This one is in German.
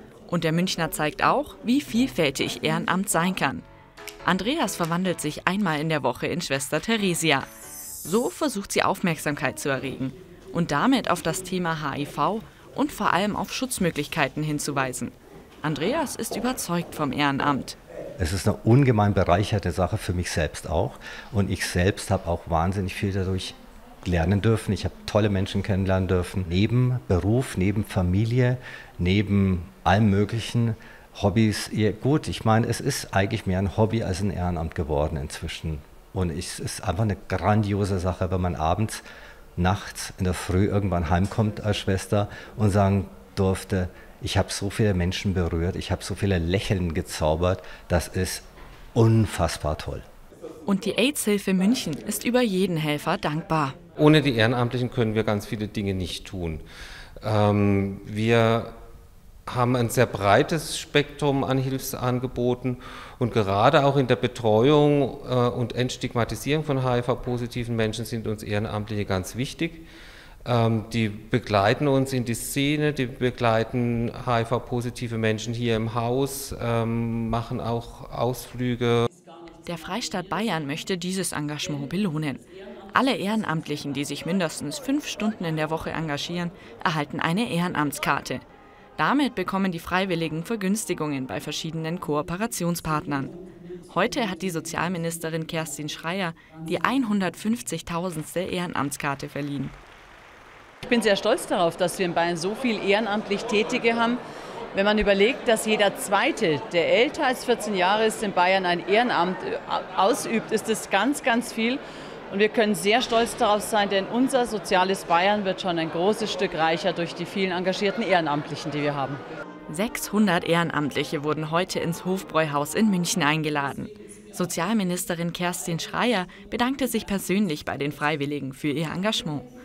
Und der Münchner zeigt auch, wie vielfältig Ehrenamt sein kann. Andreas verwandelt sich einmal in der Woche in Schwester Theresia. So versucht sie Aufmerksamkeit zu erregen und damit auf das Thema HIV und vor allem auf Schutzmöglichkeiten hinzuweisen. Andreas ist überzeugt vom Ehrenamt. Es ist eine ungemein bereicherte Sache für mich selbst auch. Und ich selbst habe auch wahnsinnig viel dadurch lernen dürfen. Ich habe tolle Menschen kennenlernen dürfen. Neben Beruf, neben Familie, neben allem Möglichen. Hobbys, ja, gut, ich meine, es ist eigentlich mehr ein Hobby als ein Ehrenamt geworden inzwischen. Und es ist einfach eine grandiose Sache, wenn man abends, nachts, in der Früh irgendwann heimkommt als Schwester und sagen durfte, ich habe so viele Menschen berührt, ich habe so viele Lächeln gezaubert, das ist unfassbar toll. Und die AIDS-Hilfe München ist über jeden Helfer dankbar. Ohne die Ehrenamtlichen können wir ganz viele Dinge nicht tun. Ähm, wir haben ein sehr breites Spektrum an Hilfsangeboten und gerade auch in der Betreuung äh, und Entstigmatisierung von HIV-positiven Menschen sind uns Ehrenamtliche ganz wichtig. Ähm, die begleiten uns in die Szene, die begleiten HIV-positive Menschen hier im Haus, ähm, machen auch Ausflüge. Der Freistaat Bayern möchte dieses Engagement belohnen. Alle Ehrenamtlichen, die sich mindestens fünf Stunden in der Woche engagieren, erhalten eine Ehrenamtskarte. Damit bekommen die Freiwilligen Vergünstigungen bei verschiedenen Kooperationspartnern. Heute hat die Sozialministerin Kerstin Schreier die 150.000. Ehrenamtskarte verliehen. Ich bin sehr stolz darauf, dass wir in Bayern so viel ehrenamtlich Tätige haben. Wenn man überlegt, dass jeder Zweite, der älter als 14 Jahre ist, in Bayern ein Ehrenamt äh, ausübt, ist das ganz, ganz viel. Und wir können sehr stolz darauf sein, denn unser soziales Bayern wird schon ein großes Stück reicher durch die vielen engagierten Ehrenamtlichen, die wir haben. 600 Ehrenamtliche wurden heute ins Hofbräuhaus in München eingeladen. Sozialministerin Kerstin Schreier bedankte sich persönlich bei den Freiwilligen für ihr Engagement.